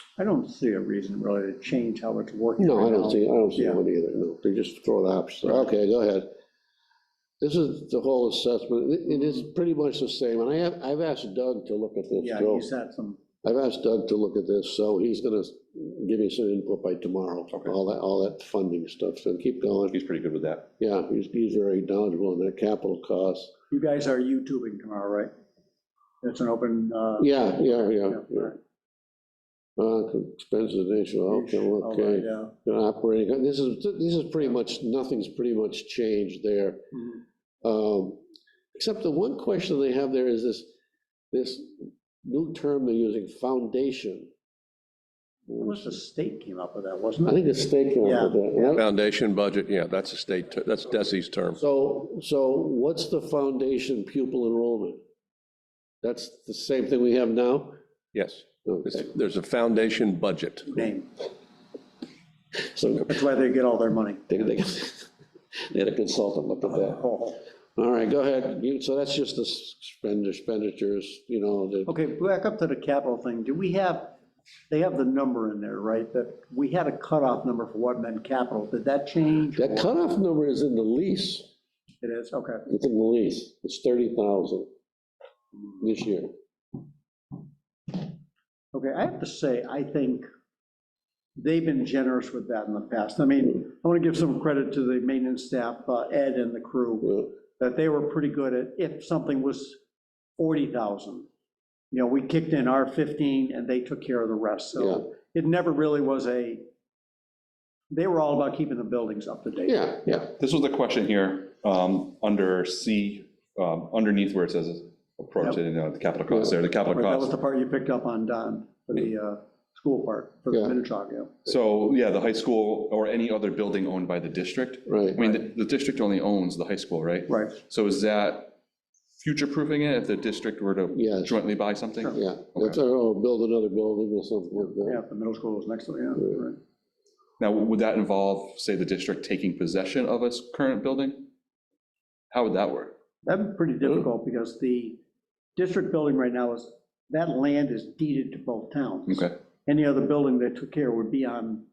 I don't see a reason really to change how it's working no, I right don't now. see, I don't see Yeah. one either, no, they just throw the option, okay, go ahead. This is the whole assessment, It- it is pretty much the same, and I have, I've asked Doug to look at this, Yeah, Joe. he's had some, I've asked Doug to look at this, so he's gonna give me some input by tomorrow, Okay. all that, all that funding stuff, so keep going. He's pretty good with that. Yeah, he's, he's very knowledgeable on that capital cost. you guys are YouTubing tomorrow, right? It's an open, uh, Yeah, yeah, yeah, yeah, yeah. right. Uh, expenses of national, okay, All right, okay, yeah. operating, this is, this is pretty much, nothing's pretty much changed there. Mhm. Um, Except the one question they have there is this, this new term they're using, foundation. It was the state came up with that, I wasn't it? think it's taken Yeah. out of that. right? Foundation budget, yeah, that's a state, ter- that's Desi's term. So, so what's the foundation pupil enrollment? That's the same thing we have now? Yes, It's- Okay, there's a foundation budget. Name. so That's why they get all their money. they, they they had a consultant look at that. Oh, All right, go ahead. You- So that's just the spend expenditures, you know, the Okay, back up to the capital thing. Do we have, they have the number in there, right? That we had a cutoff number for what meant capital. Did that change? That or- cutoff number is in the lease, It is, okay. it's in the lease, it's thirty thousand this year. Okay, I have to say, I think they've been generous with that in the past. I Hmm. mean, I want to give some credit to the maintenance staff, uh, Ed and the crew, Well, that they were pretty good at, if something was 40,000, you know, we kicked in our 15 and they took care of the rest. So it never really was a, they were all about keeping the buildings up to date. Yeah, yeah, This was the question here, um, under C, um, underneath where it says approach it, you know, the capital costs there, the capital Right, That costs. was the part you picked up on, Don, for the uh, school part, for the Yeah. Minichog, yeah. So, yeah, the high school or any other building owned by the district. right. I mean, the- the district only owns the high school, right? Right, So is that future-proofing it if the district were to Yes, jointly buy something? yeah. That's, oh, build another building or something like yeah, that. the middle school was next to it, yeah, Yeah. right. Now, would that involve, say, the district taking possession of its current building? How would that work? That'd be pretty difficult, because the district building right now is, that land is deeded to both towns. Okay, Any other building they took care would be on